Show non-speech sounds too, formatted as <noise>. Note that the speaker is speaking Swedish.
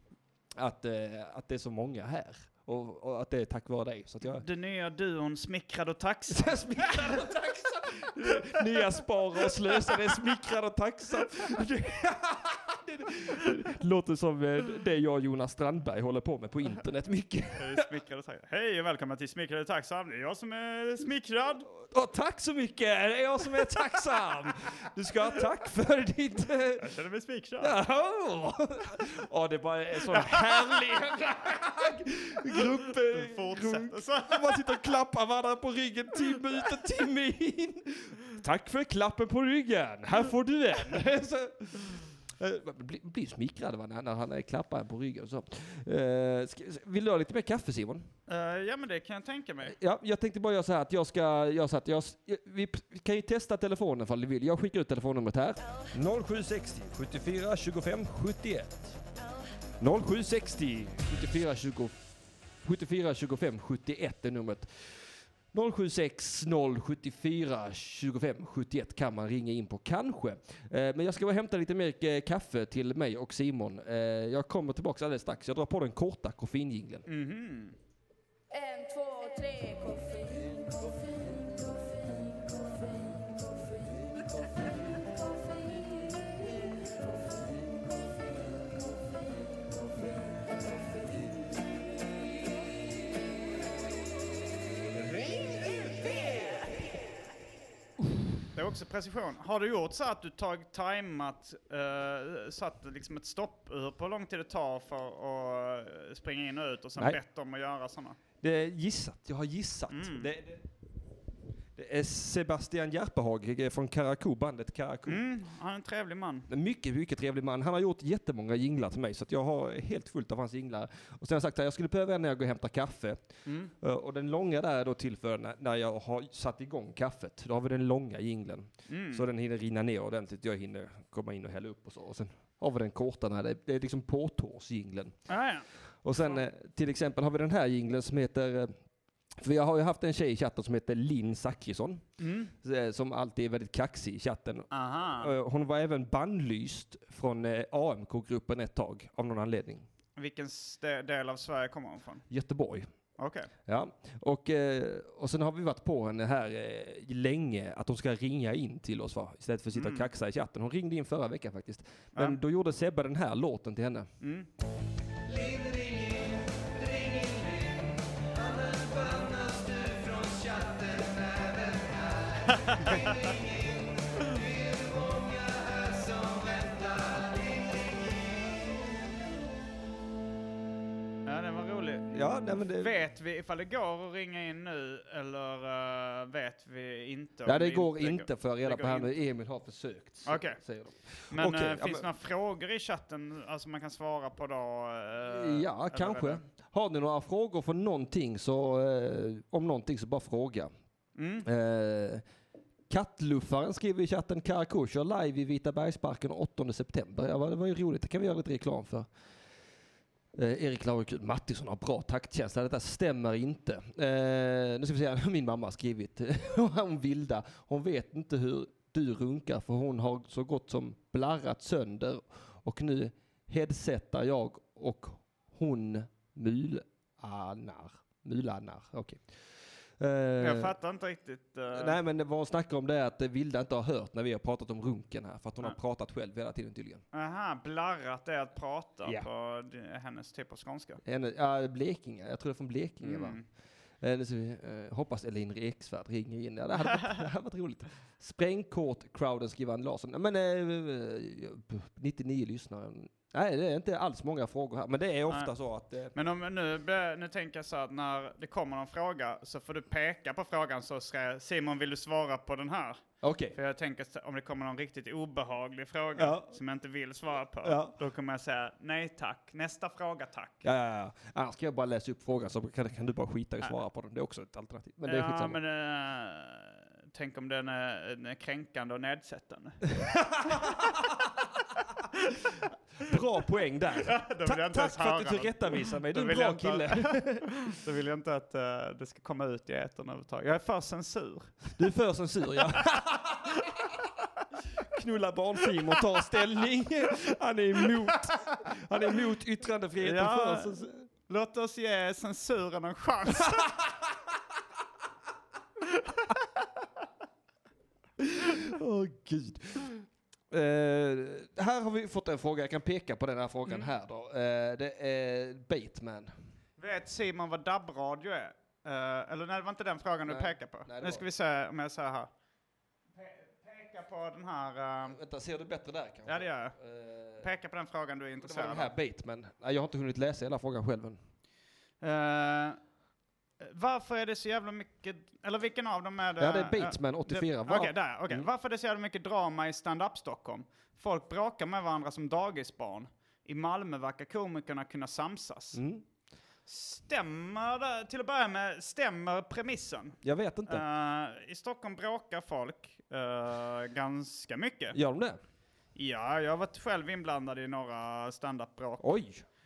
att, eh, att det är så många här. Och, och att det är tack vare dig. Så att jag... Den nya duon Smickrad <laughs> och tacksam. Jag är smickrad och tacksam. <laughs> Nya Spara och Slösa, <laughs> det är smickrad och <laughs> tacksam. Det- Låter som eh, det jag och Jonas Strandberg håller på med på internet mycket. Hej, smickrad och tacksam. Hej och välkomna till Smickrad och tacksam. Det är jag som är smickrad. Åh, tack så mycket, det är jag som är tacksam. Du ska ha tack för ditt... eh, Jag känner mig smickrad. Jaha! Ja, det är bara en sån härlig <laughs> grupp. eh, Fortsätter så. Man sitter och klappar varandra på ryggen timme ut och timme in. Tack för klappen på ryggen. Här får du en. <laughs> Så, eh, man blir, blir smickrad va, när när han eh, klappar en på ryggen. och Så. Eh, ska, vill du ha lite mer kaffe Simon? Eh, ja, men det kan jag tänka mig. Ja, jag tänkte bara göra så här att jag ska... Jag, så att jag, vi vi kan ju testa telefonen ifall du vill. Jag skickar ut telefonnumret här. 0760 74 25 71. 0760 74 20 74 25 71 är numret. 0760 74 25 71 kan man ringa in på kanske. Eh, men jag ska bara hämta lite mer eh, kaffe till mig och Simon. Eh, jag kommer tillbaka alldeles strax. Jag drar på den korta koffeinjingeln. Mhm. En, två, tre, koffein, koffein, koffein, koffein, koffein, koffein, koffein, koffein, koffein, koffein, Det är också precision. Har du gjort så att du tagit tajmat, eh, satt liksom ett stopp på hur lång tid det tar för att eh, springa in och ut och sen Nej. bett dem att göra sådana? Det är gissat. Mm. Jag har gissat. Det, det, det är Sebastian Järpehag eh, från Karakou, bandet Karakou. Mm, han är en trevlig man. En mycket, mycket trevlig man. Han har gjort jättemånga jinglar till mig så att jag har helt fullt av hans jinglar. Och sen har jag sagt att jag skulle behöva en när jag går och hämtar kaffe. Mm. Eh, Och den långa där är då till för när, när jag har satt igång kaffet. Då har vi den långa jinglen. Mm. Så den hinner rinna ner ordentligt. Jag hinner komma in och hälla upp och så. Och sen har vi den korta när det, det är liksom påtårsjingeln. Ah, ja. Och sen eh, till exempel har vi den här jingeln som heter eh, för jag har ju haft en tjej i chatten som heter Linn Zachrisson, mm. eh, som alltid är väldigt kaxig i chatten. Aha. Eh, Hon var även bannlyst från eh, AMK-gruppen ett tag, av någon anledning. Vilken st- del av Sverige kommer hon från? Göteborg. Okej. Ja, och, eh, och sen har vi varit på henne här eh, länge, att hon ska ringa in till oss va? istället för att sitta och Mm. kaxa i chatten. Hon ringde in förra veckan faktiskt. Men Ja. då gjorde Sebbe den här låten till henne. <laughs> Mm. Ja, den var rolig. Ja, nej, men det, Vet vi ifall det går att ringa in nu eller eh, vet vi inte? om nej, det det går går? inte för jag har reda det på går här nu. Emil har försökt. så- Okej. Säger de. Men Okej, eh, ja, finns det men- några frågor i chatten alltså man kan svara på då? eh, Ja, eller kanske. vad Har ni några frågor för någonting så, eh, om någonting så bara fråga. det- Mm. Eh, Kattluffaren skriver i chatten Karakou kör live i Vita Bergsparken 8 september. Ja, vad- det var ju roligt, det kan vi göra lite reklam för. Eh, Erik Laurikul Mattisson har bra taktkänsla, detta stämmer inte. Eh, nu ska vi se, <laughs> min mamma har skrivit om Vilda. Hon vet inte hur du runkar för hon har så gott som blarrat sönder och nu headsetar jag och hon mulanar. Mulanar, okej. Jag Eh, fattar inte riktigt. eh, Nej men det- vad hon snackar om det är att eh, Vilda inte har hört när vi har pratat om runken här. För att hon har Ja. pratat själv hela tiden tydligen. Aha, blarrat det är att prata Ja. på di- hennes typ av skånska. Henne, ja, Blekinge, jag tror det är från Blekinge va? Mm. Eh, nu ska vi, eh, hoppas Elin Eksvärd ringer in. Ja, det, hade varit, det hade varit roligt. Sprängkort crowden skriver Ann Larsson. Nej, Men, eh, 99 lyssnare. Nej det är inte alls många frågor här. Men det är ofta Nej. så att... Eh, Men om nu, be- nu tänker jag så att när det kommer någon fråga så får du peka på frågan så säger Simon vill du svara på den här? Okej. För jag tänker att om det kommer någon riktigt obehaglig fråga Ja. som jag inte vill svara på, Ja. då kommer jag säga nej tack, nästa fråga tack. Ja, ja, ja. Annars kan jag bara läsa upp frågan så kan, kan du bara skita i att svara på den. Det är också ett alternativ. Men det är ja, skitsamma. men eh, tänk om den är, den är kränkande <laughs> och nedsättande. Bra poäng <laughs> där. Då Ta- vill jag tack inte ens för att du höra något. tillrättavisar mig. Du är Då en vill bra jag inte- kille. Då vill jag inte att eh, det ska komma ut i etern överhuvudtaget. Jag är för censur. Du är för censur, ja. <laughs> Knulla barn-Simon tar ställning. Han är emot, han är emot yttrandefriheten Ja. för censur. Låt oss ge censuren en chans. <laughs> Åh, gud. Eh, här har vi fått en fråga, jag kan peka på den här frågan Mm. här då. Eh, det är Bateman. Vet Simon vad DAB-radio är? Eh, eller nej, det var inte den frågan du Nej. pekade på. det var nu ska vi se om jag säger här. Pe- peka på den här... eh, Vänta, ser du bättre där kanske? ja, det gör jag. Eh, Peka på den frågan du är det var intresserad den av. här Bateman. Nej, jag har inte hunnit läsa hela frågan själv än. Eh, varför är det så jävla mycket... Eller vilken av dem är det? Ja, det är Bateman, 84. det- Var- Okej, där. okej. Mm. Varför är det så jävla mycket drama i stand-up Stockholm? Folk bråkar med varandra som dagisbarn. I Malmö verkar komikerna kunna samsas. Mm. Stämmer det, till att börja med, stämmer premissen? Jag vet inte. Eh, I Stockholm bråkar folk eh, ganska mycket. Gör de det? Ja, jag har varit själv inblandad i några stand-up-bråk. Oj!